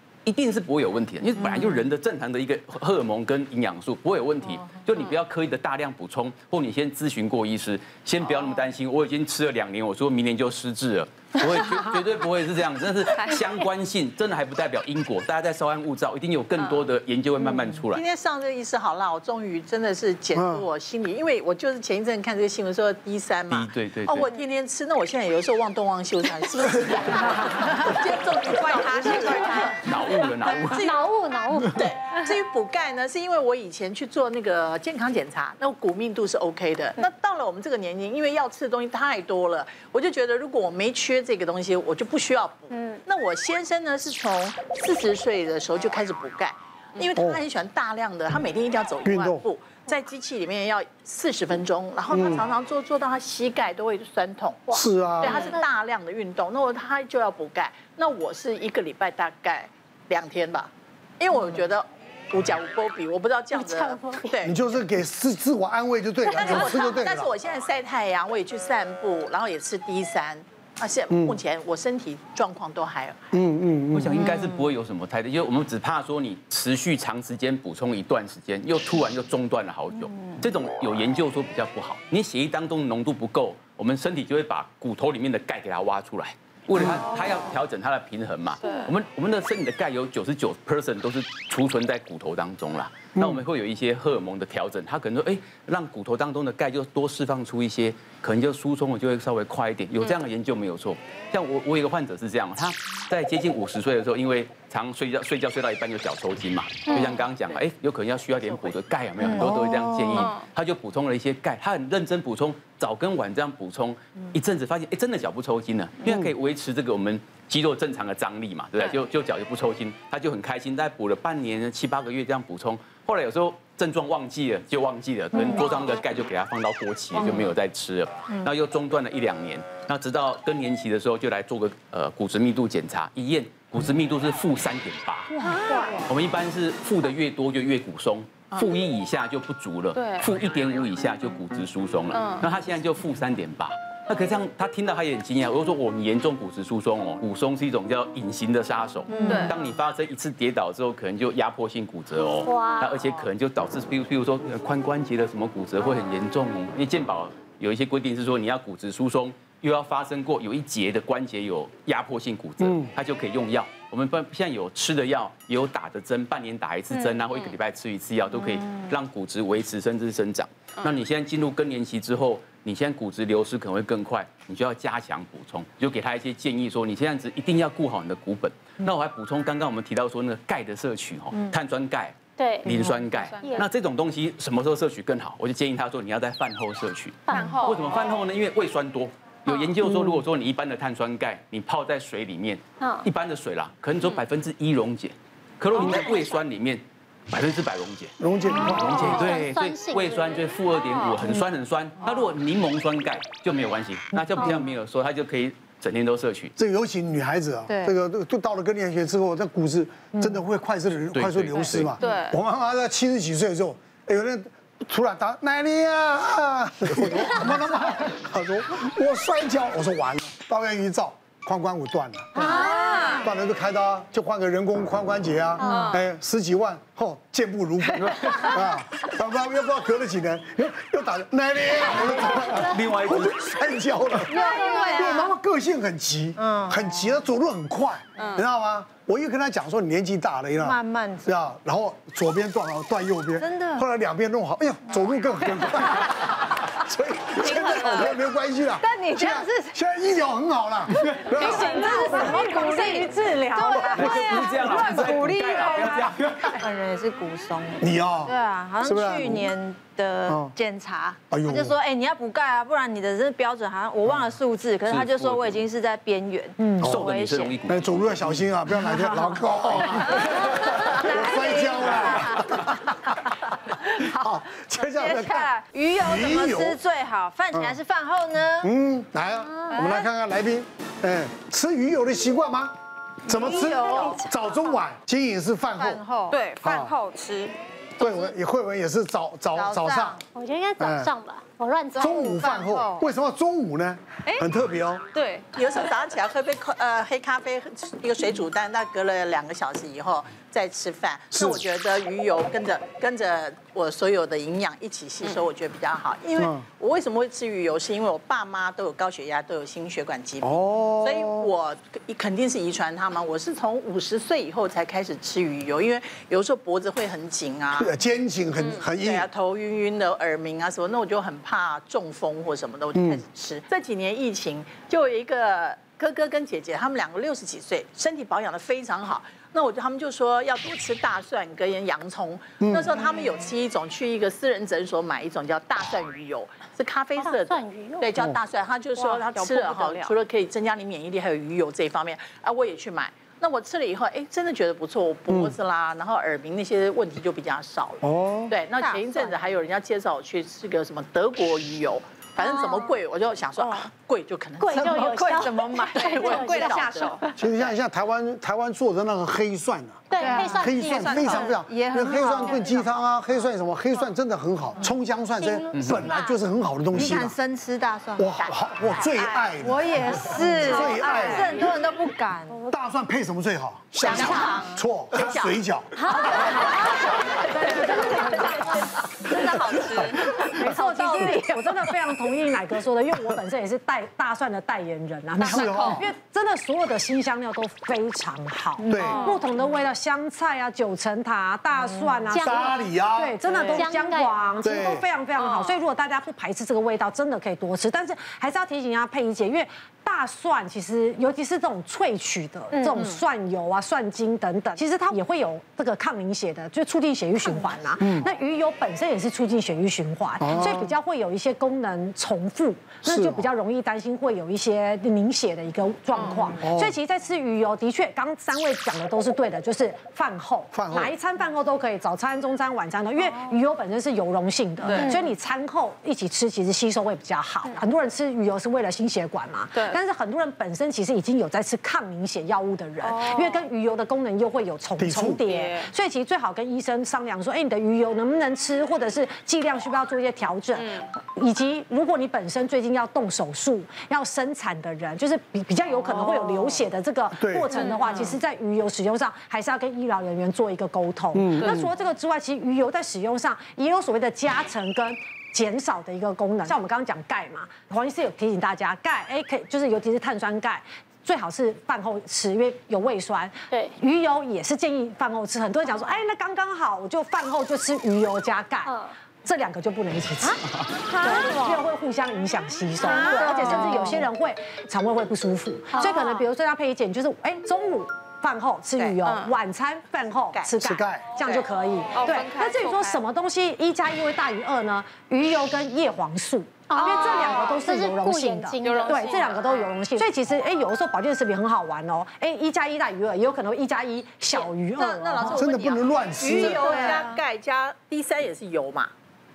一定是不会有问题的，因为本来就人的正常的一个荷尔蒙跟营养素不会有问题，就你不要刻意的大量补充，或你先咨询过医师，先不要那么担心。我已经吃了两年，我说明年就失智了，不会绝绝对不会是这样，真的是相关性，真的还不代表因果，大家在稍安勿躁，一定有更多的研究会慢慢出来今。天上这个医师好辣，我终于真的是解出我心里，因为我就是前一阵看这个新闻说 D 三嘛嗯 D，对对对哦，我天天吃，那我现在有的时候忘东忘西，我想 是不是？我今天重点怪他，是怪他。脑雾了，脑雾。脑雾脑雾， 对，至于补钙呢，是因为我以前去做那个健康检查，那骨密度是 OK 的。那到了我们这个年龄，因为要吃的东西太多了，我就觉得如果我没缺这个东西，我就不需要补。那我先生呢，是从四十岁的时候就开始补钙，因为他很喜欢大量的，他每天一定要走一运万动嗯步。在机器里面要四十分钟，然后他常常做做到他膝盖都会酸痛。哇是啊对，他是大量的运动，那我他就要补钙。那我是一个礼拜大概两天吧，因为我觉得五甲无波比，我不知道这样子无甲无波，对你。就是给自自我安慰就对了，但是有我吃就对但是了。我现在晒太阳，我也去散步，然后也吃 D 三，而且嗯目前我身体状况都还我想应该是不会有什么太大，因为我们只怕说你持续长时间补充一段时间，又突然又中断了好久，这种有研究说比较不好。你血液当中浓度不够，我们身体就会把骨头里面的钙给它挖出来，为了它它要调整它的平衡嘛。我们我们的身体的钙有九十九 percent 都是储存在骨头当中啦。那我们会有一些荷尔蒙的调整，它可能说，哎，让骨头当中的钙就多释放出一些，可能就疏松了，就会稍微快一点。有这样的研究没有错。像我我有一个患者是这样，他在接近五十岁的时候，因为常睡觉睡觉睡到一半就小抽筋嘛，就像刚刚讲，哎，有可能要需要一点补的钙，有没有？很多都会这样建议。他就补充了一些钙，他很认真补充，早跟晚这样补充，一阵子发现，哎，真的脚不抽筋了，因为它可以维持这个我们肌肉正常的张力嘛，对不对？就就脚就不抽筋，他就很开心，大概补了半年七八个月这样补充，后来有时候症状忘记了就忘记了，可能桌上的钙就给它放到过期嗯了就没有再吃了，然后又中断了一两年，那直到更年期的时候就来做个呃骨质密度检查，一验骨质密度是负三点八，我们一般是负的越多就越骨松。负一以下就不足了，嗯对嗯负一点五以下就骨质疏松了。那他现在就负三点八，那可是这样，他听到他也很惊讶。我就说，我你严重骨质疏松哦，骨松是一种叫隐形的杀手。嗯对当你发生一次跌倒之后，可能就压迫性骨折哦。哇那而且可能就导致，比如比如说呃髋关节的什么骨折会很严重哦。因为健保有一些规定是说，你要骨质疏松，又要发生过有一节的关节有压迫性骨折，它就可以用药。我们不现在有吃的药，也有打的针，半年打一次针啊，或一个礼拜吃一次药，都可以让骨质维持甚至生长。那你现在进入更年期之后，你现在骨质流失可能会更快，你就要加强补充，就给他一些建议说，你现在只一定要顾好你的骨本。那我还补充，刚刚我们提到说那个钙的摄取哦，碳酸钙。对，磷酸钙钙，那这种东西什么时候摄取更好？我就建议他说你要在饭后摄取。饭后为什么饭后呢？因为胃酸多。有研究说，如果说你一般的碳酸钙，你泡在水里面嗯，一般的水啦，可能只有百分之一溶解。可如果你在胃酸里面，百分之百溶解。溶解的话，溶解对，所哦酸性以胃酸就负二点哦五，很酸很嗯酸。那如果柠檬酸钙就没有关系，那就不像米尔说，它就可以整天都摄取。这个尤其女孩子啊，对嗯这个就到了更年期之后，这骨质真的会快速的对快速流失嘛。对对我妈妈在七十几岁的时候，哎有人突然打奶奶啊，我说什么他妈？她说我摔跤，我说完了，到院一照，髋关节断了。啊，断了就开刀啊，就换个人工髋关节啊，哎，十几万，吼，健步如飞啊！要不然又不知道隔了几年，又又打奶奶，我说怎 么了另外一只我哦就摔跤了。啊因为我妈妈个性很急，嗯很急，她走路很快，你知道吗？我一跟她讲说你年纪大了，你知道吗慢慢走是啊，然后左边断好断右边，真的后来两边弄好，哎呦，走路更更快。 所以现在好像没有关系了，但你这样现在是现在医疗很好了，对吧这是什么鼓励治疗啊？哎不是这样 啦，不是在补钙啦，不要这样。本人也是骨松耶。你哦，对啊，好是不是啊像去年的检查，哎他呦就说，哎，你要补钙啊，不然你的这标准好像我忘了数字，可是哦他就说我已经是在边缘， 嗯，瘦的女生容易骨哎，走路要小心啊，不要 哪天老高啊，我摔跤了。好，接下来 接再下看来，鱼油怎么鱼油吃最好？饭前还是饭后呢？哎 嗯，来啊，我们来看看来宾，哎，吃鱼油的习惯吗？怎么吃鱼油？早中晚，金颖是饭饭后，后，对，饭后吃。慧文也慧文也是早早早早上上，我觉得应该早上吧，我乱猜。中午饭饭后后，为什么中午呢？很特别哦，对，有时候早上起来喝杯咖呃黑咖啡，一个水煮蛋，那隔了两个小时以后再吃饭。是那我觉得鱼油跟着跟着我所有的营养一起吸收，我觉得比较好。因为嗯我为什么会吃鱼油，是因为我爸妈都有高血压，都有心血管疾病，哦所以我肯定是遗传他们。我是从五十岁以后才开始吃鱼油，因为有时候脖子会很紧啊。呃肩颈很很对硬啊，，头晕晕的，耳鸣啊什么，那我就很怕中风或什么的，我就开始吃。嗯这几年疫情，就有一个哥哥跟姐姐，他们两个六十几岁，身体保养的非常好。那我就他们就说要多吃大蒜跟洋葱。嗯那时候他们有吃一种，去一个私人诊所买一种叫大蒜鱼油，是咖啡色的。大蒜鱼油对，叫大蒜。他就说哦哇他吃了咬哈破不得了，除了可以增加你免疫力，还有鱼油这一方面啊，我也去买。那我吃了以后，哎，真的觉得不错，我脖子嗯啦，然后耳鸣那些问题就比较少了。哦对，那前一阵子还有人家介绍我去吃个什么德国鱼油，反正怎么贵，我就想说啊，哦贵就可能贵就这么有贵效怎么 买？对我就贵有到下手。其实像像台湾台湾做的那个黑蒜啊，对，黑蒜黑蒜非常非常，也很那黑好蒜炖鸡汤啊，黑蒜什么黑蒜真的很好，葱姜蒜这嗯本来就是很好的东你西敢嘛。生吃大蒜？我好好，我最爱的我也是，哦最爱可是很多人都不敢。大蒜配什么最好？香肠错，水饺。真的好吃。没错，其实我真的非常同意奶哥说的，因为我本身也是代大蒜的代言人啊，大是哦因为真的所有的新香料都非常好，对不同的味道，香菜啊、九层塔、啊、大蒜啊、姜咖喱啊对，真的都对姜黄，其对嗯实都非常非常好。所以如果大家不排斥这个味道，真的可以多吃，但是还是要提醒一下佩仪姐，因为。大蒜其实，尤其是这种萃取的嗯这种蒜油啊、蒜精等等，其实它也会有这个抗凝血的，就促进血液循环啦。那鱼油本身也是促进血液循环，所以比较会有一些功能重复，那哦是就哦比较容易担心会有一些凝血的一个状况。嗯哦所以其实，在吃鱼油的确，刚刚三位讲的都是对的，就是饭后，饭后哪一餐饭后都可以，早餐、中餐、晚餐都，因为鱼油本身是油溶性的，所以你餐后一起吃，其实吸收会比较好。很多人吃鱼油是为了心血管嘛，对但是很多人本身其实已经有在吃抗凝血药物的人，因为跟鱼油的功能又会有重抵触重叠对，所以其实最好跟医生商量说，哎，你的鱼油能不能吃，或者是剂量需不需要做一些调整，以及如果你本身最近要动手术、要生产的人，就是比比较有可能会有流血的这个对过程的话，其实在鱼油使用上还是要跟医疗人员做一个沟通。那除了这个之外，其实鱼油在使用上也有所谓的加成跟。减少的一个功能，像我们刚刚讲钙嘛，黄医师有提醒大家，钙哎可以就是尤其是碳酸钙，最好是饭后吃，因为有胃酸。对鱼油也是建议饭后吃，很多人讲说，哎，那刚刚好，我就饭后就吃鱼油加钙嗯，这两个就不能一起吃，对，因为会互相影响吸收，对，而且甚至有些人会肠胃会不舒服，所以可能比如说像佩仪姐，你就是哎中午。饭后吃鱼油，晚餐饭后吃吃钙钙，这样就可以哦。对分，开那至于说错开什么东西一加一会大于二呢？鱼油跟叶黄素。因为这两个都是油溶性的这是，顾眼睛的油溶性对的，这两个都有油溶性，所以其实哎，有的时候保健食品很好玩哦，哎，一加一大于二，也有可能会一加一小于二那哦。那老师，我真的问你啊不能乱吃 鱼油对啊加钙加 D 三也是油嘛，